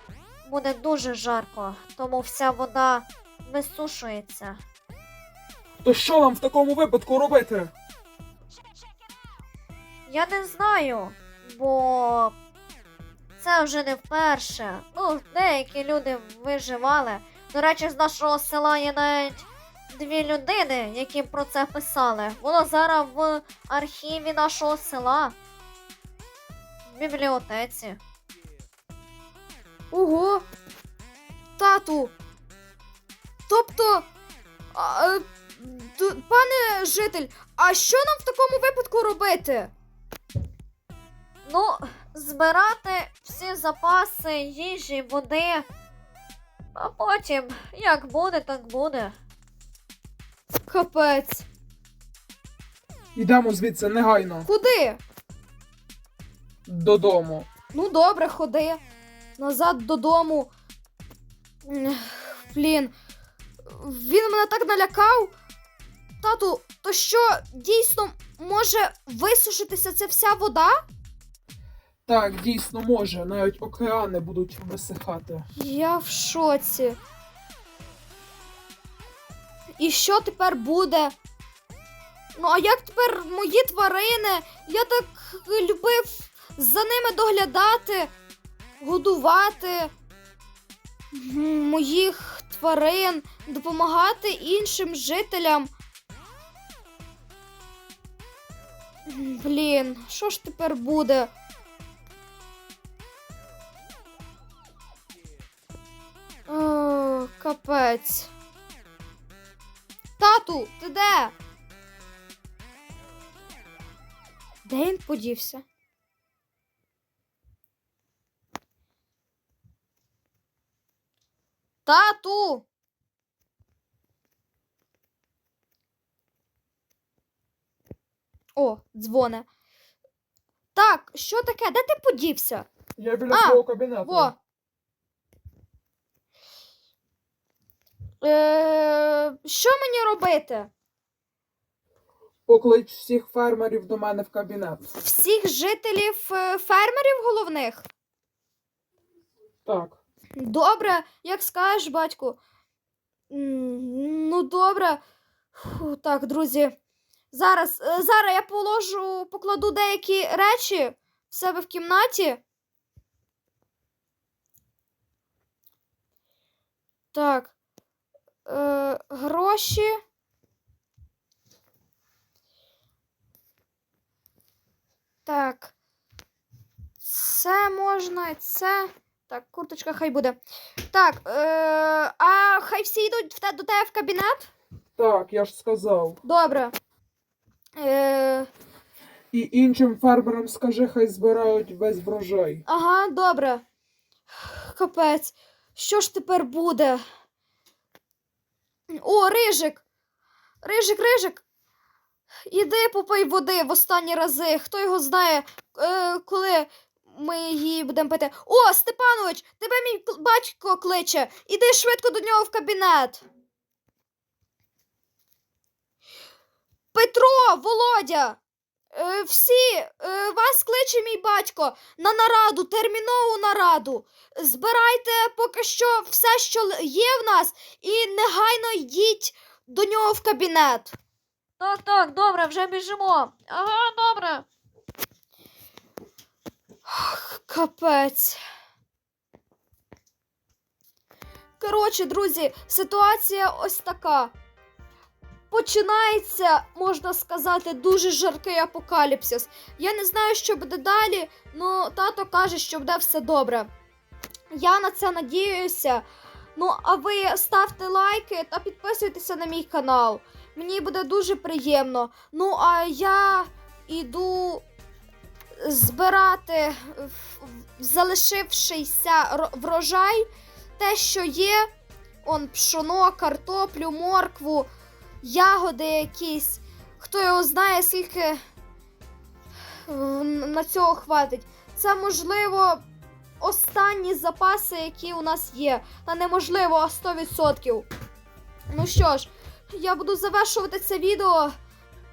буде дуже жарко, тому вся вода висушується. То що нам в такому випадку робити? Я не знаю, бо це вже не вперше. Ну, деякі люди виживали. До речі, з нашого села є навіть дві людини, які про це писали. Воно зараз в архіві нашого села. В бібліотеці. Ого. Тату. Тобто, а, е, д- пане житель, а що нам в такому випадку робити? Ну, збирати всі запаси їжі, води. А потім, як буде, так буде. Капець. Йдемо звідси негайно. Куди? Додому. Ну, добре, ходи. Назад додому. Блін. Він мене так налякав. Тату, то що дійсно може висушитися ця вся вода? Так, дійсно може, навіть океани будуть висихати. Я в шоці. І що тепер буде? Ну, а як тепер мої тварини? Я так любив за ними доглядати, годувати моїх тварин, допомагати іншим жителям. Блін, що ж тепер буде? О, капець. Тату, ти де? Де він подівся? Тату! О, дзвоне. Так, що таке? Де ти подівся? Я біля А, свого кабінету. Во. Е, що мені робити? Поклич всіх фермерів до мене в кабінет. Всіх жителів е, фермерів головних? Так. Добре, як скажеш, батьку. Ну, добре. Фу, так, друзі. Зараз, е, зараз я положу, покладу деякі речі в себе в кімнаті. Так. Е, гроші. Так. Це можна, це. Так, курточка хай буде. Так, е, а хай всі йдуть в те, до тебе в кабінет? Так, я ж сказав. Добре. І іншим фермерам скажи, хай збирають весь врожай. ага, добре. Капець. Що ж тепер буде? О, рижик! Рижик, рижик! Іди попий води в останні рази. Хто його знає, е, коли ми її будемо пити. О, Степанович, тебе мій батько кличе. Іди швидко до нього в кабінет. Петро, Володя, е, всі, е, вас кличе мій батько на нараду, термінову нараду. Збирайте поки що все, що є в нас, і негайно йдіть до нього в кабінет. Так, так, добре, вже біжимо. Ага, добре. Капець. Коротше, друзі, ситуація ось така. Починається, можна сказати, дуже жаркий апокаліпсис. Я не знаю, що буде далі, але тато каже, що буде все добре. Я на це надіюся. Ну, а ви ставте лайки та підписуйтеся на мій канал. Мені буде дуже приємно. Ну, а я іду збирати залишившийся врожай, те, що є, он пшоно, картоплю, моркву, ягоди якісь. Хто його знає, скільки на цього хватить. Це можливо останні запаси, які у нас є. Та неможливо, 100%. Ну що ж, я буду завершувати це відео.